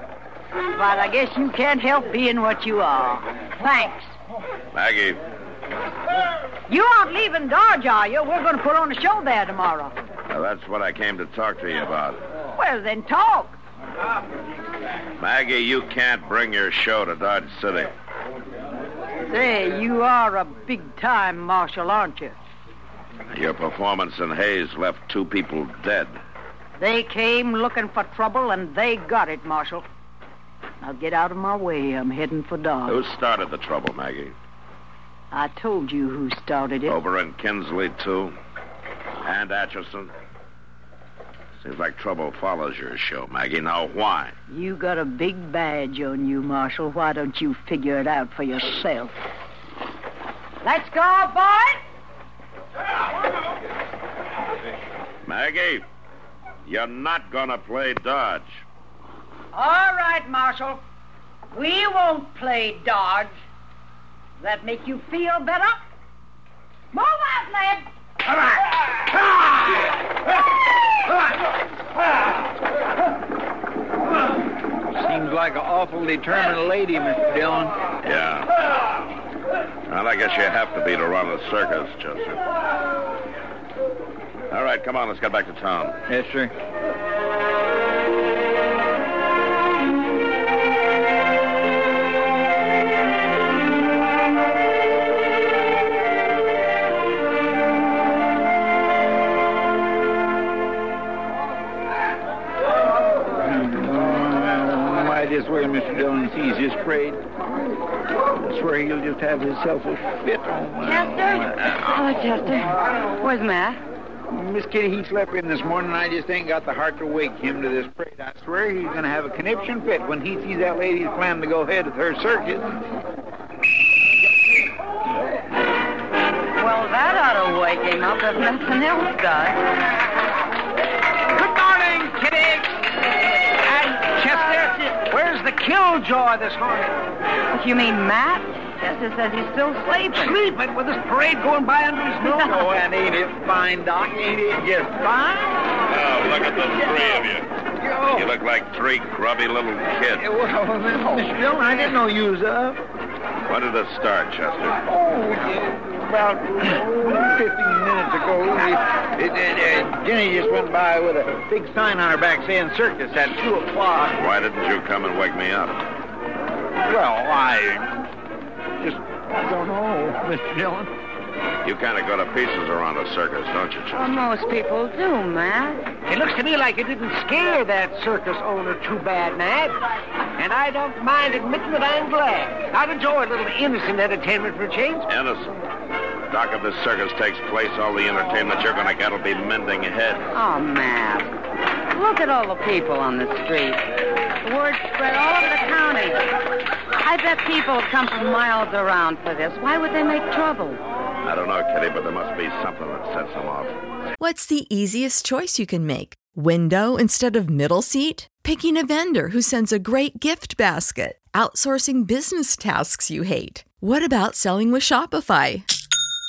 But I guess you can't help being what you are. Thanks. Maggie, You aren't leaving Dodge, are you? We're going to put on a show there tomorrow. now that's what I came to talk to you about. Well, then talk. Maggie, you can't bring your show to Dodge City. Say, you are a big-time marshal, aren't you? Your performance in Hays left two people dead. They came looking for trouble, and they got it, Marshal. Now get out of my way. I'm heading for Dodge. Who started the trouble, Maggie? I told you who started it. Over in Kinsley, too? And Atchison? Seems like trouble follows your show, Maggie. Now, why? You got a big badge on you, Marshal. Why don't you figure it out for yourself? Let's go, boys. Maggie, you're not gonna play Dodge. All right, Marshal. We won't play Dodge. That make you feel better? Move out, lad. Seems like an awful determined lady, Mr. Dillon. Yeah. Well, I guess you have to be to run a circus, Chester. All right, come on, let's get back to town. Yes, sir. Mm, might as well, Mr. Dillon sees this parade. I swear he'll just have himself a fit on. Chester? Oh, Hello, oh, Chester. Where's Matt? Miss Kitty, he slept in this morning, I just ain't got the heart to wake him to this parade. I swear he's going to have a conniption fit when he sees that lady's planning to go ahead with her circus. Well, that ought to wake him up if nothing else does. Good morning, Kitty. And Chester, where's the killjoy this morning? You mean Matt? Chester says he's still sleeping. Sleeping with this parade going by under his nose. Oh, and ain't it fine, Doc? Ain't it just fine? Oh, look at the three of you. You look like three grubby little kids. Well, Mr. Dillon, I didn't know you was up. When did it start, Chester? Oh, yeah, about oh, 15 minutes ago. It, it, it, uh, Jenny just went by with a big sign on her back saying circus at 2 o'clock. Why didn't you come and wake me up? Well, I just don't know, Mr. Dillon. You kind of go to pieces around a circus, don't you, Well, most people do, Matt. It looks to me like you didn't scare that circus owner too bad, Matt. And I don't mind admitting that I'm glad. I'd enjoy a little innocent entertainment for a change. Innocent. Doc, if this circus takes place, all the entertainment you're going to get will be mending heads. Oh, Matt. Look at all the people on the street. The word spread all over the county. I bet people have come from miles around for this. Why would they make trouble? I don't know, Kitty, but there must be something that sets them off. What's the easiest choice you can make? Window instead of middle seat? Picking a vendor who sends a great gift basket? Outsourcing business tasks you hate? What about selling with Shopify?